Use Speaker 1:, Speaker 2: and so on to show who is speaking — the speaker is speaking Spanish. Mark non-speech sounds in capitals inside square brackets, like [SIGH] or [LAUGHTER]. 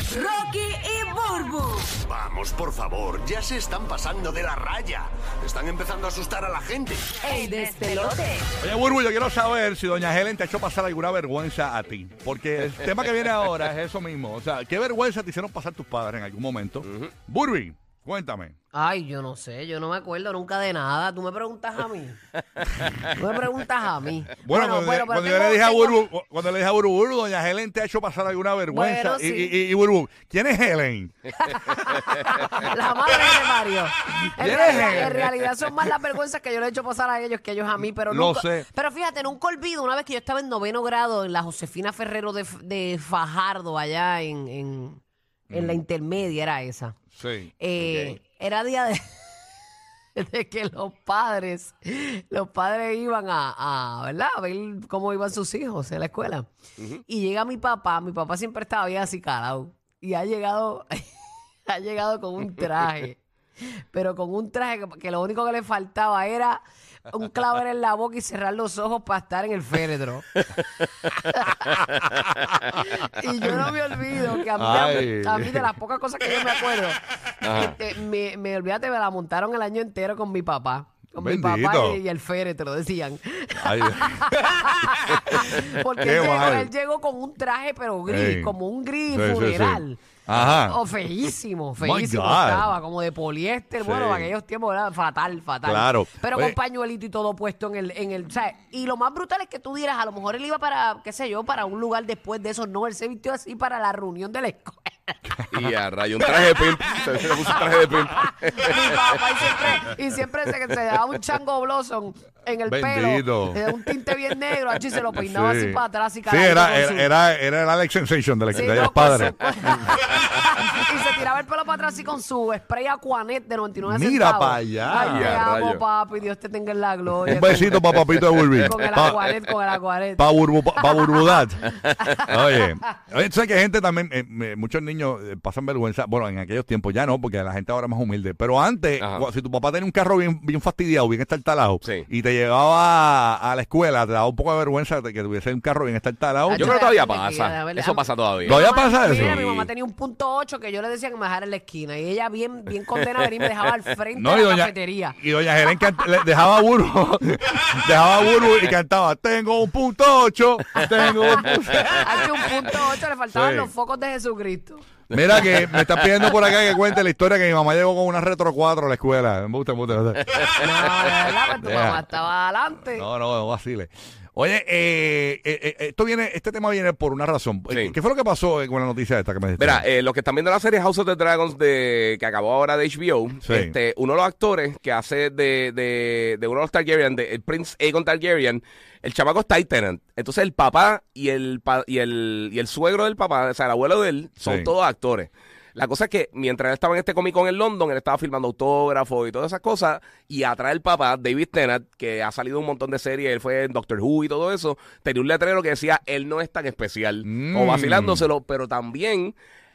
Speaker 1: Rocky y Burbu,
Speaker 2: Vamos, por favor, ya se están pasando de la raya. Están empezando a asustar a la gente.
Speaker 1: el despelote.
Speaker 3: Oye, Burbu, yo quiero saber si Doña Helen te ha hecho pasar alguna vergüenza a ti. Porque el tema que viene ahora es eso mismo. O sea, ¿qué vergüenza te hicieron pasar tus padres en algún momento? Burby, cuéntame.
Speaker 4: Ay, yo no sé, yo no me acuerdo nunca de nada. Tú me preguntas a mí. Tú me preguntas a mí.
Speaker 3: [LAUGHS] Bueno, cuando,
Speaker 4: pero- pero
Speaker 3: cuando yo
Speaker 4: tengo-
Speaker 3: le dije a
Speaker 4: tengo-
Speaker 3: Burbu, cu- cuando le dije a Burbu, Burbu, Doña Helen te ha hecho pasar alguna vergüenza.
Speaker 4: Bueno,
Speaker 3: Y-
Speaker 4: sí.
Speaker 3: y, y- y Burbu, ¿quién es Helen?
Speaker 4: La madre de
Speaker 3: [LAUGHS]
Speaker 4: Mario. En,
Speaker 3: ¿Quién
Speaker 4: realidad,
Speaker 3: es él?
Speaker 4: en realidad son más las vergüenzas que yo le he hecho pasar a ellos que ellos a mí. Pero
Speaker 3: Lo
Speaker 4: nunca-
Speaker 3: sé.
Speaker 4: Pero fíjate, nunca olvido una vez que yo estaba en noveno grado en la Josefina Ferrero de, de Fajardo, allá en, en, en la intermedia, era esa.
Speaker 3: Sí.
Speaker 4: Eh, Era día de, de [LAUGHS] que los padres, los padres iban a, a, ¿verdad? A ver cómo iban sus hijos en la escuela. Y llega mi papá, mi papá siempre estaba bien así calado. Y ha llegado, [LAUGHS] ha llegado con un traje. Pero con un traje que, que lo único que le faltaba era un clavel en la boca y cerrar los ojos para estar en el féretro. [LAUGHS] y yo no me olvido que a mí,
Speaker 3: Ay.
Speaker 4: a mí de las pocas cosas que yo me acuerdo, este, me, me olvídate, me la montaron el año entero con mi papá. Con mi
Speaker 3: Bendito.
Speaker 4: papá y, y el féretro, decían.
Speaker 3: Ay,
Speaker 4: [LAUGHS] Porque
Speaker 3: Qué
Speaker 4: él llegó,
Speaker 3: mal.
Speaker 4: él llegó con un traje, pero gris,
Speaker 3: Ey.
Speaker 4: como un
Speaker 3: Sí,
Speaker 4: gris
Speaker 3: sí, sí.
Speaker 4: funeral.
Speaker 3: Ajá. Oh
Speaker 4: O feísimo,
Speaker 3: My
Speaker 4: feísimo
Speaker 3: God.
Speaker 4: estaba, como de poliéster.
Speaker 3: Sí.
Speaker 4: Bueno, en aquellos tiempos era fatal, fatal.
Speaker 3: Claro.
Speaker 4: Pero
Speaker 3: Oye.
Speaker 4: con pañuelito y todo puesto en el, en el. o sea, Y lo más brutal es que tú dirás, a lo mejor él iba para, qué sé yo, para un lugar después de eso. No, él se vistió así para la reunión de la escuela.
Speaker 5: [LAUGHS] Y a rayo, un traje
Speaker 2: [LAUGHS]
Speaker 5: de pimp. Se, se le puso un traje de pimp.
Speaker 4: Mi papá y siempre, y siempre se, se daba un chango blossom en el
Speaker 3: Bendito.
Speaker 4: pelo, eh, un tinte bien negro, así se lo peinaba
Speaker 3: Sí.
Speaker 4: así para atrás y
Speaker 3: Sí,
Speaker 4: cada uno
Speaker 3: era,
Speaker 4: con su-
Speaker 3: era, era, era el Alex Sensation de, la,
Speaker 4: Sí,
Speaker 3: de
Speaker 4: no,
Speaker 3: los
Speaker 4: con
Speaker 3: padres.
Speaker 4: su- [LAUGHS] y se tiraba el pelo para atrás y con su spray Aquanet de 99
Speaker 3: Mira
Speaker 4: centavos.
Speaker 3: pa' allá.
Speaker 4: Ay, te
Speaker 5: Ya,
Speaker 4: amo,
Speaker 5: rayo.
Speaker 4: papi. Dios te tenga en la gloria.
Speaker 3: Un besito para papito de Burby.
Speaker 4: Con el
Speaker 3: Pa-
Speaker 4: Aquanet, con el Aquanet.
Speaker 5: [LAUGHS]
Speaker 3: Pa' burbu, pa, pa' burbudad. Oye, oye, tú sabes que gente también, eh, me- muchos niños eh, pasan vergüenza. Bueno, en aquellos tiempos ya no, porque la gente ahora es más humilde. Pero antes,
Speaker 5: Ajá.
Speaker 3: cua- si tu papá tenía un carro bien, bien fastidiado, bien estartalado,
Speaker 5: Sí.
Speaker 3: y te llevaba a, a la escuela, te daba un poco de vergüenza de que tuviese un carro bien estartalado.
Speaker 4: Ah,
Speaker 5: Yo
Speaker 4: Yo
Speaker 5: creo que todavía
Speaker 4: creo que queda,
Speaker 5: pasa.
Speaker 4: ¿verdad?
Speaker 5: Eso pasa todavía.
Speaker 3: Todavía
Speaker 4: Mi mamá-
Speaker 3: pasa eso.
Speaker 4: Mira, mi mamá tenía un punto 8 que yo le decía que me dejara en la esquina. Y ella, bien, bien condenada, venía y me dejaba al frente
Speaker 3: No,
Speaker 4: de
Speaker 3: y
Speaker 4: la
Speaker 3: doña,
Speaker 4: cafetería.
Speaker 3: y doña Helen cant- le dejaba a Burbu, [LAUGHS] dejaba a Burbu y cantaba, tengo un punto ocho, tengo un punto
Speaker 4: Hay que un punto 8 le faltaban
Speaker 3: Sí.
Speaker 4: los focos de
Speaker 3: [LAUGHS]
Speaker 4: Jesucristo.
Speaker 3: Mira que me está pidiendo por acá que cuente la historia que mi mamá llegó con una retro 4 a la escuela. Me gusta, me gusta, me
Speaker 4: No,
Speaker 3: gusta.
Speaker 4: de [LAUGHS] verdad, pues tu
Speaker 3: Deja.
Speaker 4: mamá estaba adelante.
Speaker 3: No, no, no vacile. Oye, eh, eh, eh, esto viene, este tema viene por una razón.
Speaker 5: Sí.
Speaker 3: ¿Qué fue lo que pasó eh, con la noticia esta que me dijiste?
Speaker 5: Mira, eh, los que están viendo la serie House of the Dragons de, que acabó ahora de HBO,
Speaker 3: Sí.
Speaker 5: este, uno de los actores que hace de, de, de uno de los Targaryen, de, el Prince Aegon Targaryen, el chamaco es Titan. Entonces el papá y el, pa- y el y el suegro del papá, o sea, el abuelo de él, son
Speaker 3: Sí.
Speaker 5: todos actores. La cosa es que mientras él estaba en este Comic Con en London, él estaba filmando autógrafos y todas esas cosas. Y atrás el papá, David Tennant, que ha salido un montón de series, él fue en Doctor Who y todo eso, tenía un letrero que decía, él no es tan especial.
Speaker 3: Mm.
Speaker 5: Como vacilándoselo, pero también